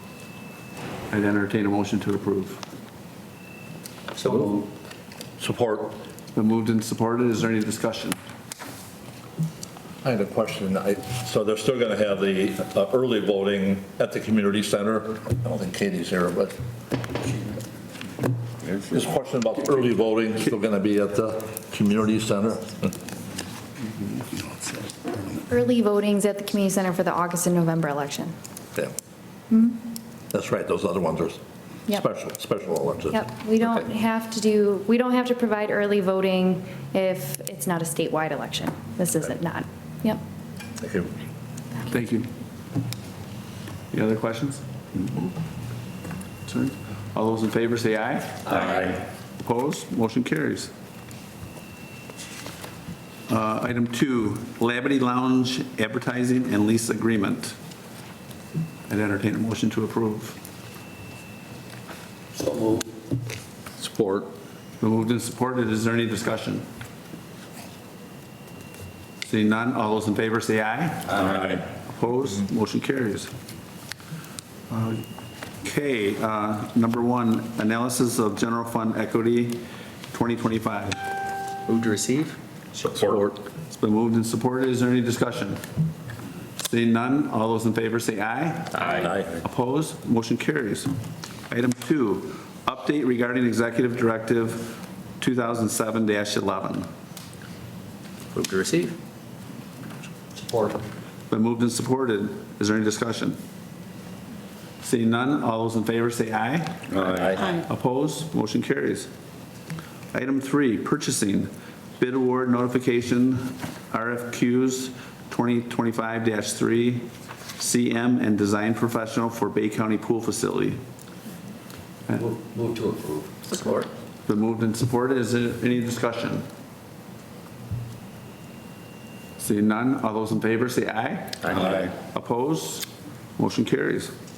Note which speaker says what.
Speaker 1: I'd entertain a motion to approve.
Speaker 2: So moved. Support.
Speaker 1: Been moved and supported, is there any discussion?
Speaker 3: I had a question. I- So they're still going to have the uh, early voting at the community center? I don't think Katie's here, but this question about the early voting is still going to be at the community center?
Speaker 4: Early voting's at the community center for the August and November election.
Speaker 3: Yeah. That's right, those other ones are
Speaker 4: Hmm? Yep.
Speaker 3: special, special elections.
Speaker 4: Yep, we don't
Speaker 3: Okay.
Speaker 4: have to do, we don't have to provide early voting if it's not a statewide election. This isn't not, yep.
Speaker 3: Thank you.
Speaker 1: Thank you. Any other questions? Concerns? All those in favor say aye. Aye. Opposed, motion carries. Uh, Item two, Labadee Lounge advertising and lease agreement. I'd entertain a motion to approve.
Speaker 2: So moved. Support.
Speaker 1: Been moved and supported, is there any discussion? Seeing none, all those in favor say aye.
Speaker 2: Aye.
Speaker 1: Opposed, motion carries. Uh, Okay, uh, number one, analysis of general fund equity 2025.
Speaker 2: Move to receive? Support.
Speaker 1: It's been moved and supported, is there any discussion? Seeing none, all those in favor say aye.
Speaker 2: Aye.
Speaker 1: Opposed, motion carries. Item two, update regarding Executive Directive 2007-11.
Speaker 2: Move to receive? Support.
Speaker 1: Been moved and supported. Is there any discussion? Seeing none, all those in favor say aye.
Speaker 2: Aye.
Speaker 1: Opposed? Motion carries. Item three, purchasing, bid award notification, RFQs 2025-3, CM and design professional for Bay County Pool Facility.
Speaker 2: Move to approve. Support.
Speaker 1: Been moved and supported. Is there any discussion? Seeing none, all those in favor say aye.
Speaker 2: Aye.
Speaker 1: Opposed? Motion carries.